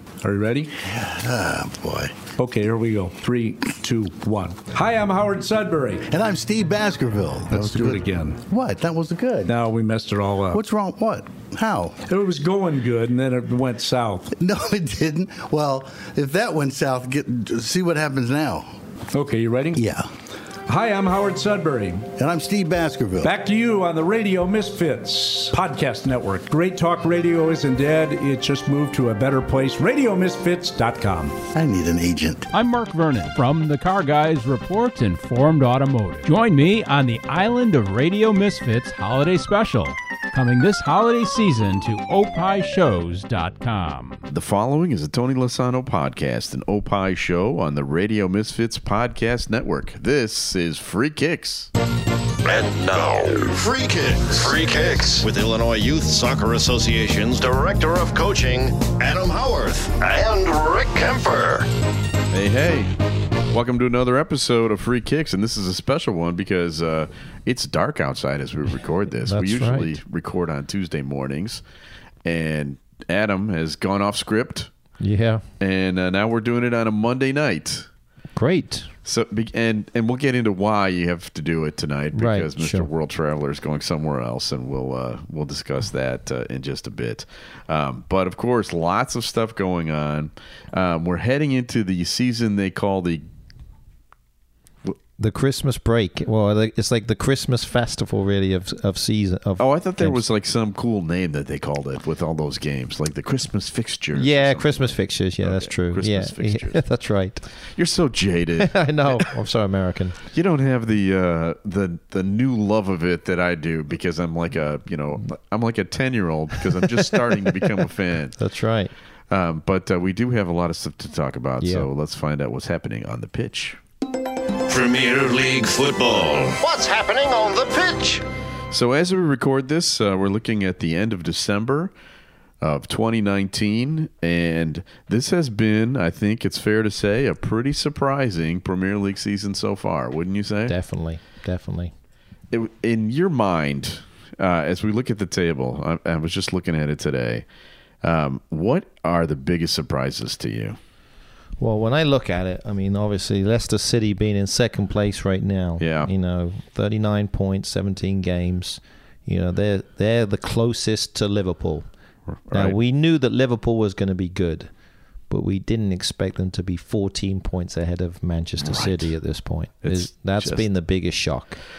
Oh, Are you ready? boy. Okay, here we go. Three, two, one. Hi, I'm Howard Sudbury. And I'm Steve Baskerville. That Let's was do good. it again. What? That was good. Now we messed it all up. What's wrong? What? How? It was going good, and then it went south. No, it didn't. Well, if that went south, get see what happens now. Okay, you ready? Yeah. Hi, I'm Howard Sudbury. And I'm Steve Baskerville. Back to you on the Radio Misfits Podcast Network. Great talk radio isn't dead, it just moved to a better place. RadioMisfits.com. I need an agent. I'm Mark Vernon from the Car Guys Report Informed Automotive. Join me on the Island of Radio Misfits holiday special, coming this holiday season to opishows.com. The following is a Tony Lasano podcast, an Opie show on the Radio Misfits Podcast Network. This is Free Kicks. And now, free kicks. Free kicks with Illinois Youth Soccer Association's Director of Coaching, Adam Howarth, and Rick Kemper. Hey, hey. Welcome to another episode of Free Kicks, and this is a special one because uh, it's dark outside as we record this. we That's usually right. record on Tuesday mornings, and Adam has gone off script, Yeah, and uh, now we're doing it on a Monday night. great. So be- and and we'll get into why you have to do it tonight Right, because Mr. sure. World Traveler is going somewhere else, and we'll uh, we'll discuss that uh, in just a bit. Um, but of course, lots of stuff going on. Um, we're heading into the season they call the the Christmas break. Well, like- it's like the Christmas festival, really, of of season. Of oh, I thought there was like some cool name that they called it with all those games, like the Christmas fixtures. or yeah, something. Christmas fixtures. Yeah, that's Okay, true. Christmas yeah, yeah, fixtures. that's right. You're so jaded. I know. I'm so American. You don't have the uh, the the new love of it that I do because I'm like a you know I'm like a ten year old because I'm just starting to become a fan. That's right. Um, but uh, we do have a lot of stuff to talk about, Yeah. so let's find out what's happening on the pitch. Premier League football. What's happening on the pitch? So as we record this, uh, we're looking at the end of December of 2019, and this has been, I think it's fair to say, a pretty surprising Premier League season so far, wouldn't you say? Definitely. Definitely. it, in your mind, uh, as we look at the table, I, I was just looking at it today. Um, what are the biggest surprises to you? Well, when I look at it, I mean, obviously Leicester City being in second place right now. Yeah. You know, 39 points, 17 games. You know, they're they're the closest to Liverpool. Now Right. we knew that Liverpool was going to be good, but we didn't expect them to be 14 points ahead of Manchester City at this point. It's Is- That's just- been the biggest shock.